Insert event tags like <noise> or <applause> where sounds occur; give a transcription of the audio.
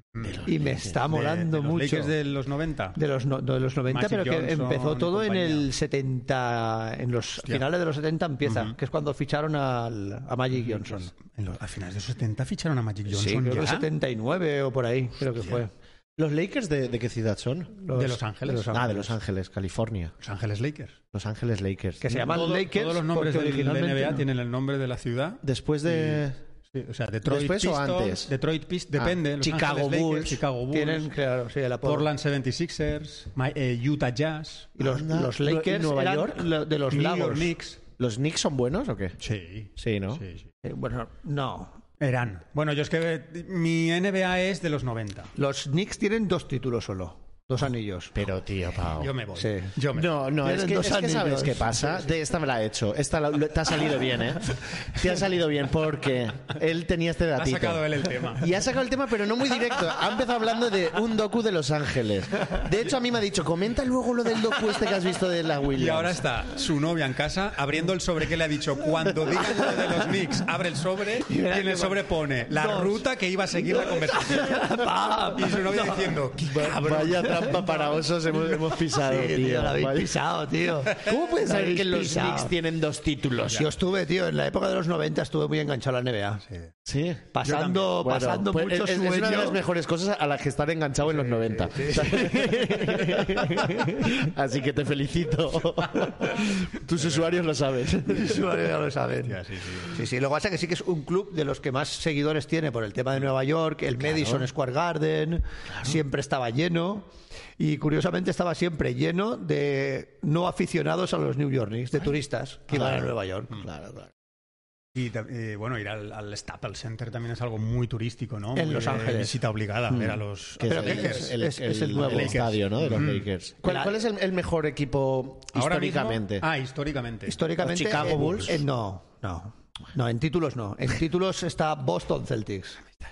y me está molando de, de los mucho. Lakers de los 90. De los, no- de los 90, Magic pero que Johnson empezó y todo en compañía. el 70, en los finales de los 70 empieza, que es cuando ficharon al, a Magic Johnson. En los- a finales de los 70 ficharon a Magic Johnson. sí, creo que el ¿ya? 79 o por ahí, creo que fue. ¿Los Lakers de, de qué ciudad son? de Los Ángeles. de Los Ah, Ángeles. de Los Ángeles, California. Los Ángeles Lakers. Los Ángeles Lakers. Que se llaman Todo- Lakers Todos los nombres porque del- de la originalmente NBA no. tienen el nombre de la ciudad Después de. Sí, o sea, Detroit ¿Después o Pistons, antes? Detroit Pistons, depende. Los Ah, Chicago Ángeles Lakers, Bulls, Chicago Bulls, Tienen, claro, sí, el apodo. Portland 76ers, Mi- eh, Utah Jazz, Y los, Anda. los ¿Y Lakers Nueva eran York? lo- de los New York lagos. Knicks. ¿Los Knicks son buenos o qué? Sí, Sí, ¿no? sí, sí. Eh, bueno, no. Eran. Bueno, yo es que eh, mi NBA es de los 90. Los Knicks tienen dos títulos solo, dos anillos. Pero tío, Pau. Yo me voy. Sí. Yo me No, no, es Tienen que, dos es que sabes anillos. qué pasa. De esta me la he hecho. Esta la- lo- te ha salido bien, ¿eh? Te ha salido bien porque él tenía este Ha datito. sacado él el tema. Y <laughs> ha sacado el tema, pero no muy directo. Ha empezado hablando de un docu de Los Ángeles. De hecho, a mí me ha dicho, comenta luego lo del docu este que has visto de la Williams. Y ahora está su novia en casa abriendo el sobre que le ha dicho cuando digan lo de los Knicks, abre el sobre y en el sobre pone la ruta que iba a seguir <laughs> la conversación. Y su novia diciendo, "Qué Va- cabrón". Vaya trampa para osos hemos, hemos pisado, Sí, tío. tío, lo habéis Vaya- pisado, tío. ¿Cómo puedes Lo saber habéis que los pisado. Knicks tienen dos títulos? Yo estuve, tío, en la época de los 90 estuve muy enganchado a la NBA. Sí. Pasando, Bueno, pasando pues mucho es, es sueño. una de las mejores cosas a las que estar enganchado en los 90. <laughs> Así que te felicito. Tus usuarios lo saben. Usuarios ya lo saben. sí, sí. Sí, sí, lo que pasa es que sí que es un club de los que más seguidores tiene por el tema de Nueva York, el Madison Square Garden, siempre estaba lleno y curiosamente estaba siempre lleno de no aficionados a los New York Knicks, de turistas que iban Claro. a Mm. Nueva York. Claro, claro. Y ta- eh, bueno, ir al, al Staples Center también es algo muy turístico, ¿no? En Muy Los de Ángeles. Mm. Visita obligada, ver a los Que a los Pero es, que Lakers. es- el, es- es el el- nuevo. el estadio ¿no? de los Mm. Lakers. ¿Cuál, La- cuál es el, el mejor equipo Ahora mismo- históricamente? ah, históricamente. Históricamente ¿Los Chicago en- Bulls? en- no, no. No, en títulos no. En títulos está Boston Celtics.